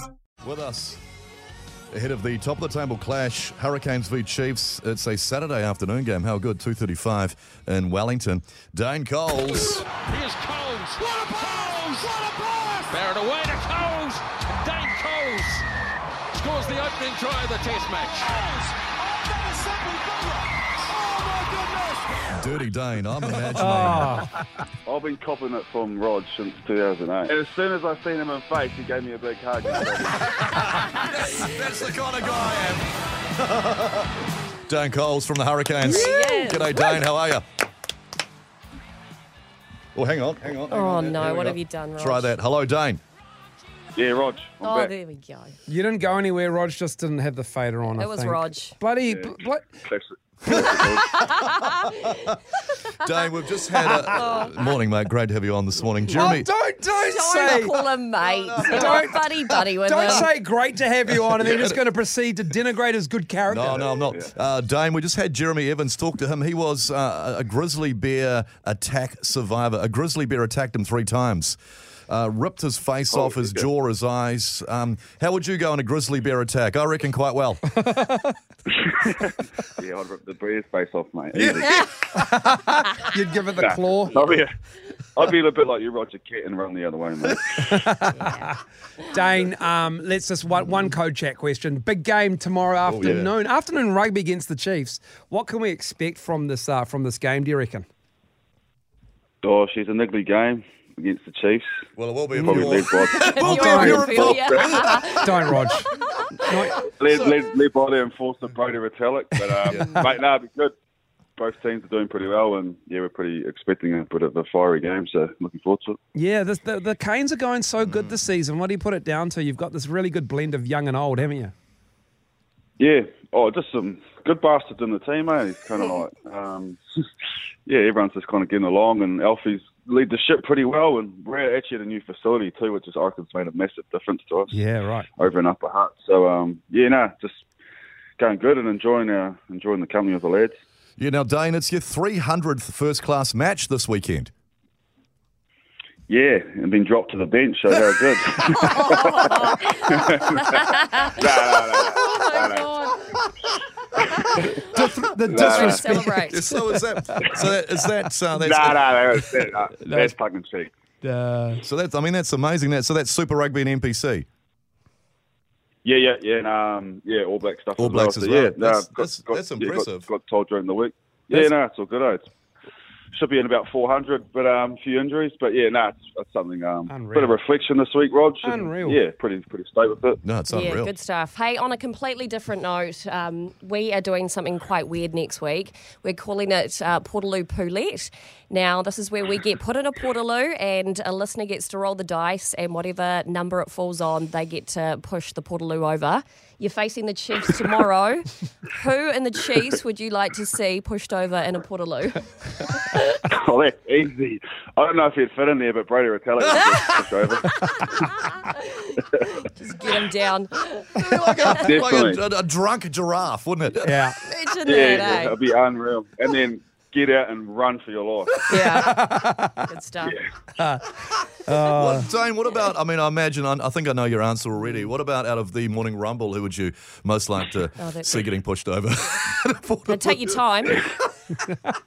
With us, ahead of the top of the table clash, Hurricanes v Chiefs. It's a Saturday afternoon game. How good? Two thirty-five in Wellington. Dane Coles. Here's Coles. What a pass! What a pass! Barrett away to Coles. Dane Coles scores the opening try of the Test match. Dirty Dane. I'm imagining. I've been copping it from Rod since 2008. And as soon as I seen him in face, he gave me a big hug. That's the kind of guy I am. Dane Coles from the Hurricanes. G'day, Dane. How are you? Oh, hang on, hang on. hang Oh, on. no, Here we what go. have you done, Rog? Try that. Hello, Dane. yeah, Rod, I'm Oh, back. there we go. You didn't go anywhere. Rog just didn't have the fader on. I It was think. Rog. Bloody, bl- blo- Classic. Dane, we've just had a morning, mate. Great to have you on this morning, oh, Jeremy. don't don't Don't say call him mate. Don't Don't- buddy buddy with don't him. say great to have you on, and then just going to proceed to denigrate his good character. No, no, I'm not. Uh, Dane, we just had Jeremy Evans talk to him. He was uh, a grizzly bear attack survivor. A grizzly bear attacked him three times, uh, ripped his face off, his jaw, his eyes. Um, how would you go in a grizzly bear attack? I reckon quite well. Yeah, I'd rip the breeze face off, mate. You'd give it the claw. I'd, be, I'd be a bit like you, Roger Kett, and run the other way, mate. Dane, um, let's just one, one code chat question. Big game tomorrow afternoon. Afternoon rugby against the Chiefs. What can we expect from this uh, from this game? Do you reckon? oh, she's a niggly game against the Chiefs. Well, it will be a Probably led by, If Well, you're you're on a field, yeah. Don't, Rog. No, led, led, led by the enforcer, Brody Retallick. But, um, mate, no, it'd be good. Both teams are doing pretty well, and yeah, we're pretty expecting a bit of a fiery game, so looking forward to it. yeah, this, the the Canes are going so Mm. good this season. What do you put it down to? You've got this really good blend of young and old, haven't you? Yeah. Oh, just some good bastards in the team, eh? Hmm. It's kind of like, um, yeah, everyone's just kind of getting along, and Alfie's lead the ship pretty well, and we're actually at a new facility too, which is I reckon's made a massive difference to us Yeah, right. over in Upper Hutt. So, um, yeah, no, just going good and enjoying our enjoying the company of the lads. Yeah, now, Dane, it's your 300th first class match this weekend. Yeah, and been dropped to the bench, so how good. Oh, God. The Let's disrespect. Celebrate. So is that? So that, is that? Uh, that's, no, no, that's, that, that's tongue in cheek. So that's. I mean, that's amazing. That. So that's Super Rugby and NPC. Yeah, yeah, yeah, and um, yeah, All Black stuff. All Blacks so, as well. Yeah, no, That's- got- that's- got- that's yeah, impressive. got, got told during the week. Yeah, no, it's all good. eh? It's, should be in about 400, but um, a few injuries. But yeah, no, it's, it's something. Um, bit Unreal. of reflection this week, Rog. and Unreal. Yeah, pretty pretty stay with it. No, it's Yeah, unreal. good stuff. Hey, on a completely different note, um, we are doing something quite weird next week. We're calling it uh, Portaloo Poulette. Now, this is where we get put in a Portaloo and a listener gets to roll the dice, and whatever number it falls on, they get to push the Portaloo over. You're facing the Chiefs tomorrow. Who in the Chiefs would you like to see pushed over in a Portaloo? Oh, that's easy. I don't know if he'd fit in there, but Brady Retallick would push over. Just get them down. like a, like Definitely. a, a, a drunk giraffe, wouldn't it? Yeah. Imagine Yeah, that, eh? it'd be unreal. And then get out and run for your life. Yeah. Good stuff. Uh. What, Dane, what about? I mean, I imagine, I, I think I know your answer already. What about out of the morning rumble, who would you most like to Oh, that's- see getting pushed over? But take your time.